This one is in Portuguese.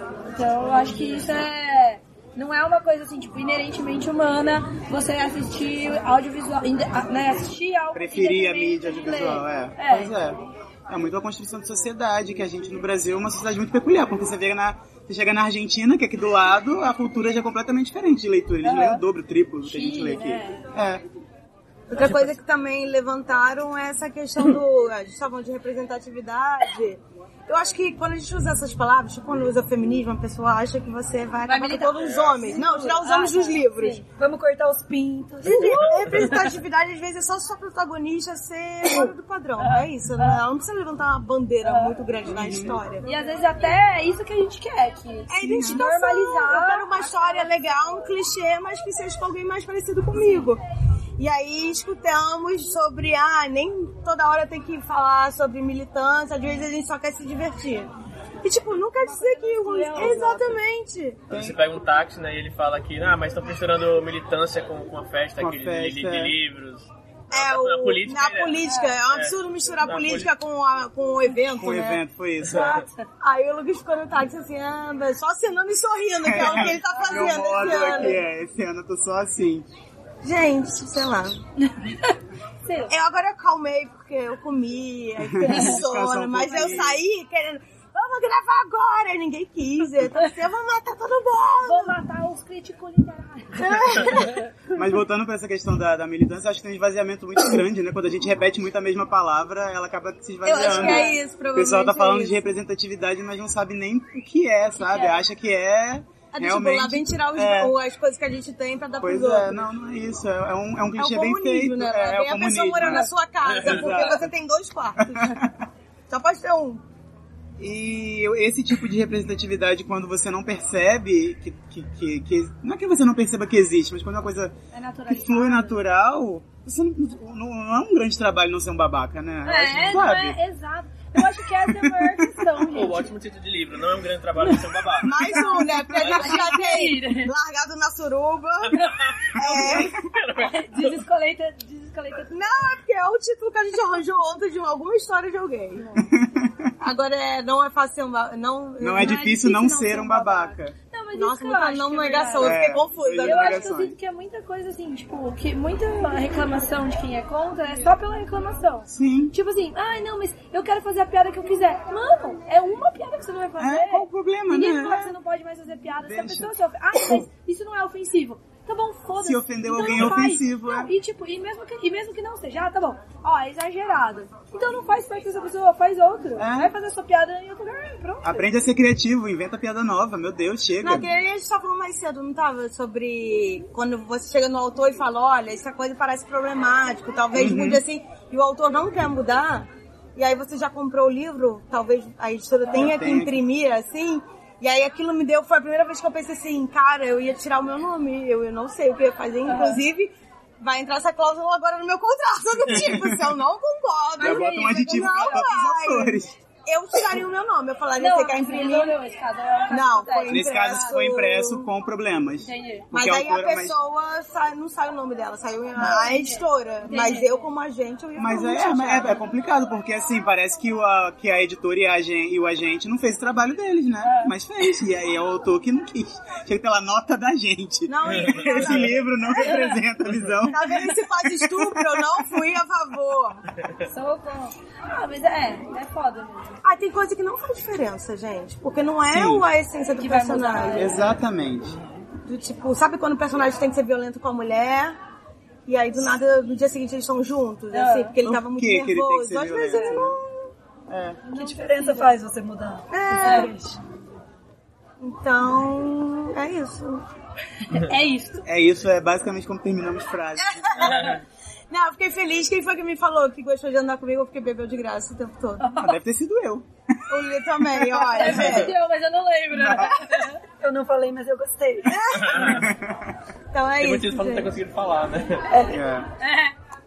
Então eu acho que isso é. Não é uma coisa assim, tipo, inerentemente humana você assistir audiovisual, inde- a- né? Assistir algo. Preferir a mídia independente de ler. audiovisual, é. É. Pois é. É muito uma construção de sociedade, que a gente no Brasil é uma sociedade muito peculiar, porque você, vê na, você chega na Argentina, que aqui do lado, a cultura já é completamente diferente de leitura. Eles Aham. leem o dobro, o triplo do que a gente lê Chile, aqui. né? É. Outra coisa que também levantaram é essa questão do. A gente estava falando de representatividade. Eu acho que quando a gente usa essas palavras, tipo quando usa feminismo, a pessoa acha que você vai Vai acabar com militar. todos os homens. Não, tirar os homens Ah, dos tá. livros. Sim. Vamos cortar os pintos. E Representatividade, às vezes, é só sua protagonista ser fora do padrão. É isso, né? Ela não precisa levantar uma bandeira muito grande na história. E às vezes até é isso que a gente quer, que É identificação. normalizar. Eu quero uma história legal, um clichê, mas que seja com alguém mais parecido comigo. E aí escutamos sobre, ah, nem toda hora tem que falar sobre militância, às vezes a gente só quer se divertir. E tipo, não quer dizer que o... Exatamente. Quando você pega um táxi, né, e ele fala que, ah, mas estão misturando militância com, com a festa, Com a aquele de- de, festa, de é. livros. É, Na o, política, na né? política. É um absurdo misturar Na política com, a- com o evento, Com o né? evento foi isso. Aí o Lucas ficou no táxi assim, anda, só acenando e sorrindo, que é o que ele tá fazendo Meu modo esse ano. aqui é, esse ano eu tô só assim. Gente, sei lá. Sei lá. Eu agora acalmei porque eu comi, aí fiquei sono, um mas eu pouquinho. saí querendo. Vamos gravar agora! E ninguém quis. Eu tô assim, eu vou matar todo mundo! Vou matar os críticos literários. Mas voltando pra essa questão da, da militância, eu acho que tem um esvaziamento muito grande, né? Quando a gente repete muito a mesma palavra, ela acaba se Eu esvaziando. acho que é isso, O pessoal provavelmente. tá falando é de isso. representatividade, mas não sabe nem o que é, sabe? é? Acha que é. Ah, deixa eu realmente... lá, vem tirar os- É. o- as coisas que a gente tem pra dar Pois pros é, outros. não, não é isso. É é um, é um É o clichê bem comunismo, feito. né? É, é vem o a pessoa comunismo. morando né? na sua casa, porque Exato. você tem dois quartos. Só pode ter um. E eu- esse tipo de representatividade, quando você não percebe que, que, que, que- Não é que você não perceba que existe, mas quando é uma coisa É que natural. flui natural, você não, não- não é um grande trabalho não ser um babaca, né? Eu acho que É, não sabe? é? Exato. Eu acho que essa é a maior questão, Pô, gente. ótimo título de livro, não é um grande trabalho de ser um babá. Mais um, né? Porque a gente já tem largado na suruba. É. Desescoleta, desescoleta. Não, é porque é o título que a gente arranjou ontem de alguma história de alguém. é Agora, é, não é fácil ser um ba- não, Não é difícil não ser um babaca. Não, mas isso Nossa, que eu não, tá, acho não que é negação, eu verdade. fiquei É, confusa. pois é. Eu acho que eu Negações. sinto que é muita coisa assim, tipo, que muita reclamação de quem é contra é só pela reclamação. Sim. Tipo assim, ai não, mas eu quero fazer a piada que eu quiser. Mano, é uma piada que você não vai fazer. É, qual o problema, Ninguém né? fala que você não pode mais fazer piada. Se a Deixa. pessoa se ofe... Ah, mas isso não é ofensivo. tá bom, foda-se. Se ofendeu Então alguém, não é faz. ofensivo, Não, é. E tipo, e mesmo, que, e mesmo que não seja, ah, tá bom, ó, é exagerado. Então não faz perto dessa pessoa, faz outro. É. Vai fazer sua piada em outro lugar, pronto. Aprende a ser criativo, inventa piada nova, meu Deus, chega. Naquele a gente tava falando mais cedo, não tava? Sobre quando você chega no autor e fala, olha, essa coisa parece problemática, talvez Uhum. mude assim, e o autor não quer mudar, e aí você já comprou o livro, talvez a editora tenha que tenho. imprimir assim, e aí aquilo me deu, foi a primeira vez que eu pensei assim, cara, eu ia tirar o meu nome, eu, eu não sei o que eu ia fazer, inclusive... Vai entrar essa cláusula agora no meu contrato do tipo, se eu não concordo. Aí bota um aditivo não pra todos os vai. autores. Eu tiraria o meu nome, eu falaria, Não, você mas quer imprimir? não, não, esse caso é- Não, acontece. foi Nesse impresso. caso, foi impresso com problemas. Entendi. Porque é Mas aí autora- a pessoa sai- não sai o nome dela, saiu a editora. Mas eu, como agente, eu ia Mas é, falar, é- é complicado, porque assim, parece que, o, a, que a editora e, a agen- e o agente não fez o trabalho deles, né? Mas fez. E aí é o autor que não quis. Tinha que ter lá nota da gente. Não, e- Esse livro não representa a visão. Tá vendo esse faz estupro? Eu não fui a favor. Sou com- Ah, mas é, é foda mesmo. Ah, tem coisa que não faz diferença, gente. Porque não é Sim. a essência do Que vai mudar, personagem. Exatamente. Do tipo, sabe quando o personagem tem que ser violento com a mulher? E aí do nada, no dia seguinte, eles estão juntos, É. assim, porque ele Por tava muito que que ele tem que nervoso. ser Às vezes violento? ele não. Que diferença faz você mudar? É. Então, é isso. É isso. É isso, é basicamente como terminamos frases. Não, eu fiquei feliz. Quem foi que me falou que gostou de andar comigo? Eu fiquei bebeu de graça o tempo todo. Ah, deve ter sido eu. O Lê também, é É olha, gente. Deu, É mas eu não lembro. Eu não falei, mas eu gostei. Então é Tem isso. motivo pra não ter gente. conseguido falar, né? É.